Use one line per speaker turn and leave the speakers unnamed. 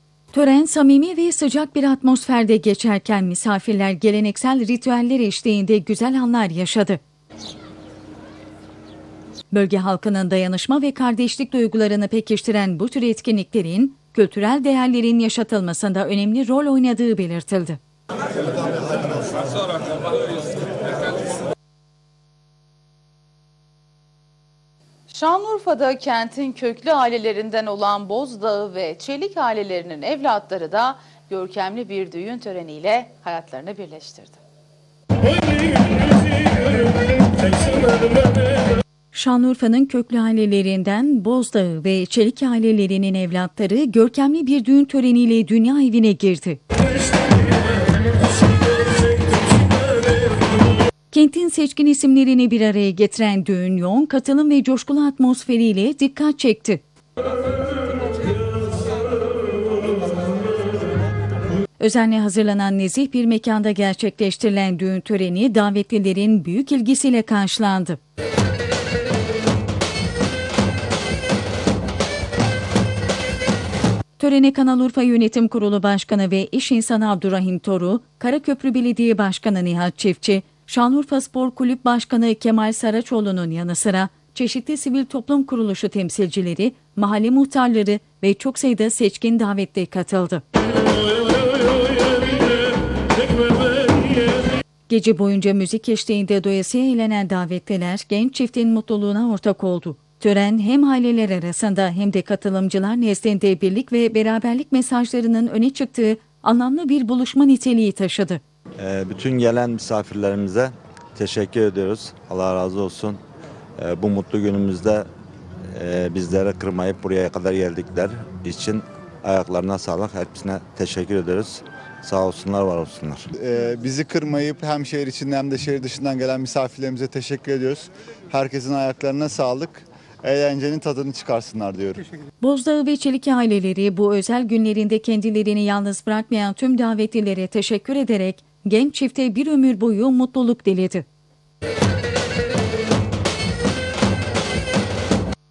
Tören samimi ve sıcak bir atmosferde geçerken misafirler geleneksel ritüeller eşliğinde güzel anlar yaşadı. Bölge halkının dayanışma ve kardeşlik duygularını pekiştiren bu tür etkinliklerin kültürel değerlerin yaşatılmasında önemli rol oynadığı belirtildi.
Şanlıurfa'da kentin köklü ailelerinden olan Bozdağı ve Çelik ailelerinin evlatları da görkemli bir düğün töreniyle hayatlarını birleştirdi.
Şanlıurfa'nın köklü ailelerinden Bozdağı ve Çelik ailelerinin evlatları görkemli bir düğün töreniyle dünya evine girdi. Kentin seçkin isimlerini bir araya getiren düğün yoğun katılım ve coşkulu atmosferiyle dikkat çekti. Özenle hazırlanan nezih bir mekanda gerçekleştirilen düğün töreni davetlilerin büyük ilgisiyle karşılandı. Törene Kanal Urfa Yönetim Kurulu Başkanı ve İş İnsanı Abdurrahim Toru, Karaköprü Belediye Başkanı Nihat Çiftçi, Şanlıurfa Spor Kulüp Başkanı Kemal Saraçoğlu'nun yanı sıra çeşitli sivil toplum kuruluşu temsilcileri, mahalle muhtarları ve çok sayıda seçkin davetli katıldı. Gece boyunca müzik eşliğinde doyasıya eğlenen davetliler genç çiftin mutluluğuna ortak oldu. Tören hem aileler arasında hem de katılımcılar nezdinde birlik ve beraberlik mesajlarının öne çıktığı anlamlı bir buluşma niteliği taşıdı.
Ee, Bütün gelen misafirlerimize teşekkür ediyoruz. Allah razı olsun. Ee, Bu mutlu günümüzde e, bizlere kırmayıp buraya kadar geldikler için ayaklarına sağlık. Hepsine teşekkür ediyoruz. Sağ olsunlar, var olsunlar.
Ee, bizi kırmayıp hem şehir içinden hem de şehir dışından gelen misafirlerimize teşekkür ediyoruz. Herkesin ayaklarına sağlık. Eğlencenin tadını çıkarsınlar diyorum.
Bozdağı ve Çelik aileleri bu özel günlerinde kendilerini yalnız bırakmayan tüm davetlilere teşekkür ederek genç çifte bir ömür boyu mutluluk diledi.